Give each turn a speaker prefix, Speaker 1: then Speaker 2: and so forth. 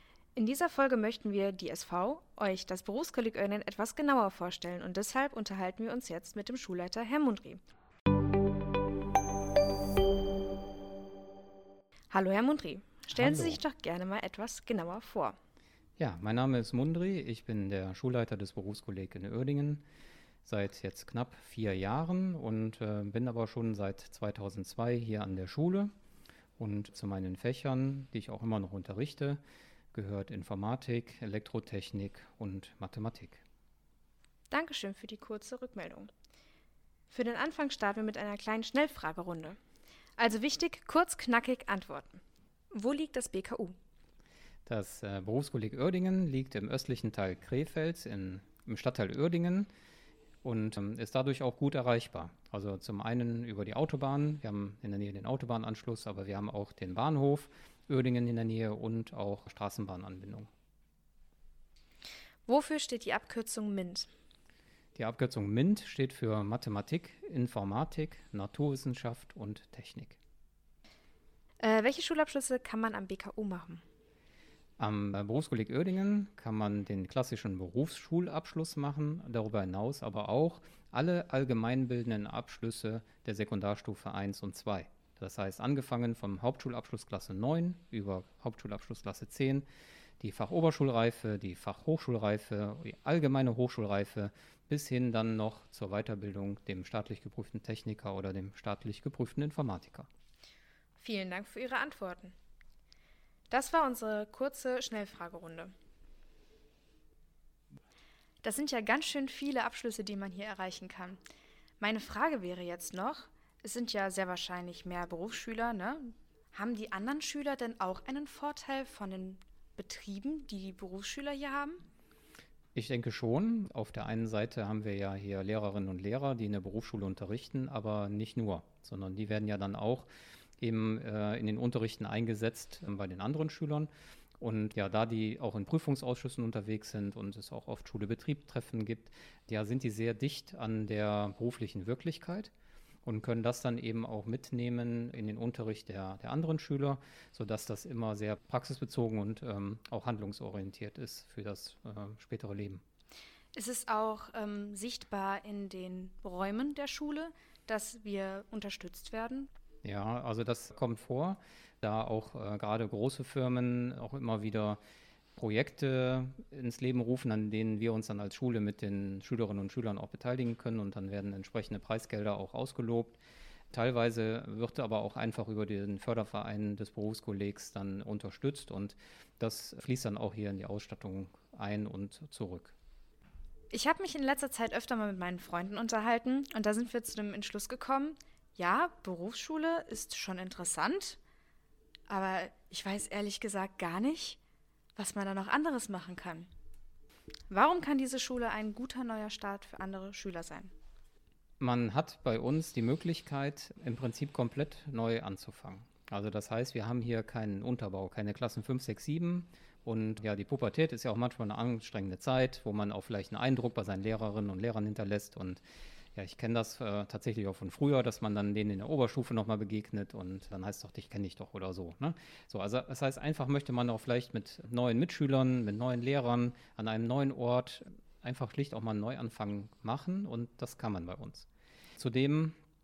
Speaker 1: In dieser Folge möchten wir, die SV, euch das Berufskolleg Uerdingen etwas genauer vorstellen und deshalb unterhalten wir uns jetzt mit dem Schulleiter Herr Mundry. Hallo Herr Mundry, stellen
Speaker 2: Hallo.
Speaker 1: Sie sich doch gerne mal etwas genauer vor.
Speaker 2: Ja, mein Name ist Mundri, ich bin der Schulleiter des Berufskollegs in Uerdingen seit jetzt knapp vier Jahren und äh, bin aber schon seit 2002 hier an der Schule. Und zu meinen Fächern, die ich auch immer noch unterrichte, gehört Informatik, Elektrotechnik und Mathematik.
Speaker 1: Dankeschön für die kurze Rückmeldung. Für den Anfang starten wir mit einer kleinen Schnellfragerunde. Also wichtig, kurz, knackig antworten. Wo liegt das BKU?
Speaker 2: Das äh, Berufskolleg Uerdingen liegt im östlichen Teil Krefelds in, im Stadtteil Uerdingen und ähm, ist dadurch auch gut erreichbar. Also zum einen über die Autobahn, wir haben in der Nähe den Autobahnanschluss, aber wir haben auch den Bahnhof Uerdingen in der Nähe und auch Straßenbahnanbindung.
Speaker 1: Wofür steht die Abkürzung MINT?
Speaker 2: Die Abkürzung MINT steht für Mathematik, Informatik, Naturwissenschaft und Technik.
Speaker 1: Äh, welche Schulabschlüsse kann man am BKU machen?
Speaker 2: Am äh, Berufskolleg Uerdingen kann man den klassischen Berufsschulabschluss machen, darüber hinaus aber auch alle allgemeinbildenden Abschlüsse der Sekundarstufe 1 und 2. Das heißt, angefangen vom Hauptschulabschluss Klasse 9 über Hauptschulabschluss Klasse 10, die Fachoberschulreife, die Fachhochschulreife, die allgemeine Hochschulreife bis hin dann noch zur Weiterbildung dem staatlich geprüften Techniker oder dem staatlich geprüften Informatiker.
Speaker 1: Vielen Dank für Ihre Antworten. Das war unsere kurze Schnellfragerunde. Das sind ja ganz schön viele Abschlüsse, die man hier erreichen kann. Meine Frage wäre jetzt noch, es sind ja sehr wahrscheinlich mehr Berufsschüler, ne? Haben die anderen Schüler denn auch einen Vorteil von den Betrieben, die die Berufsschüler hier haben?
Speaker 2: Ich denke schon. Auf der einen Seite haben wir ja hier Lehrerinnen und Lehrer, die in der Berufsschule unterrichten, aber nicht nur, sondern die werden ja dann auch eben äh, in den Unterrichten eingesetzt äh, bei den anderen Schülern. Und ja, da die auch in Prüfungsausschüssen unterwegs sind und es auch oft Schule-Betrieb-Treffen gibt, ja, sind die sehr dicht an der beruflichen Wirklichkeit und können das dann eben auch mitnehmen in den Unterricht der, der anderen Schüler, sodass das immer sehr praxisbezogen und ähm, auch handlungsorientiert ist für das äh, spätere Leben.
Speaker 1: Ist es auch ähm, sichtbar in den Räumen der Schule, dass wir unterstützt werden?
Speaker 2: Ja, also das kommt vor, da auch äh, gerade große Firmen auch immer wieder Projekte ins Leben rufen, an denen wir uns dann als Schule mit den Schülerinnen und Schülern auch beteiligen können und dann werden entsprechende Preisgelder auch ausgelobt. Teilweise wird aber auch einfach über den Förderverein des Berufskollegs dann unterstützt und das fließt dann auch hier in die Ausstattung ein und zurück.
Speaker 1: Ich habe mich in letzter Zeit öfter mal mit meinen Freunden unterhalten und da sind wir zu dem Entschluss gekommen, ja, Berufsschule ist schon interessant, aber ich weiß ehrlich gesagt gar nicht, was man da noch anderes machen kann. Warum kann diese Schule ein guter neuer Start für andere Schüler sein?
Speaker 2: Man hat bei uns die Möglichkeit, im Prinzip komplett neu anzufangen. Also das heißt, wir haben hier keinen Unterbau, keine Klassen 5, 6, 7. Und ja, die Pubertät ist ja auch manchmal eine anstrengende Zeit, wo man auch vielleicht einen Eindruck bei seinen Lehrerinnen und Lehrern hinterlässt. Und ja, ich kenne das äh, tatsächlich auch von früher, dass man dann denen in der Oberstufe nochmal begegnet und dann heißt es doch, dich kenne ich doch oder so. Ne? So, also das heißt, einfach möchte man auch vielleicht mit neuen Mitschülern, mit neuen Lehrern an einem neuen Ort einfach schlicht auch mal einen Neuanfang machen und das kann man bei uns. Zudem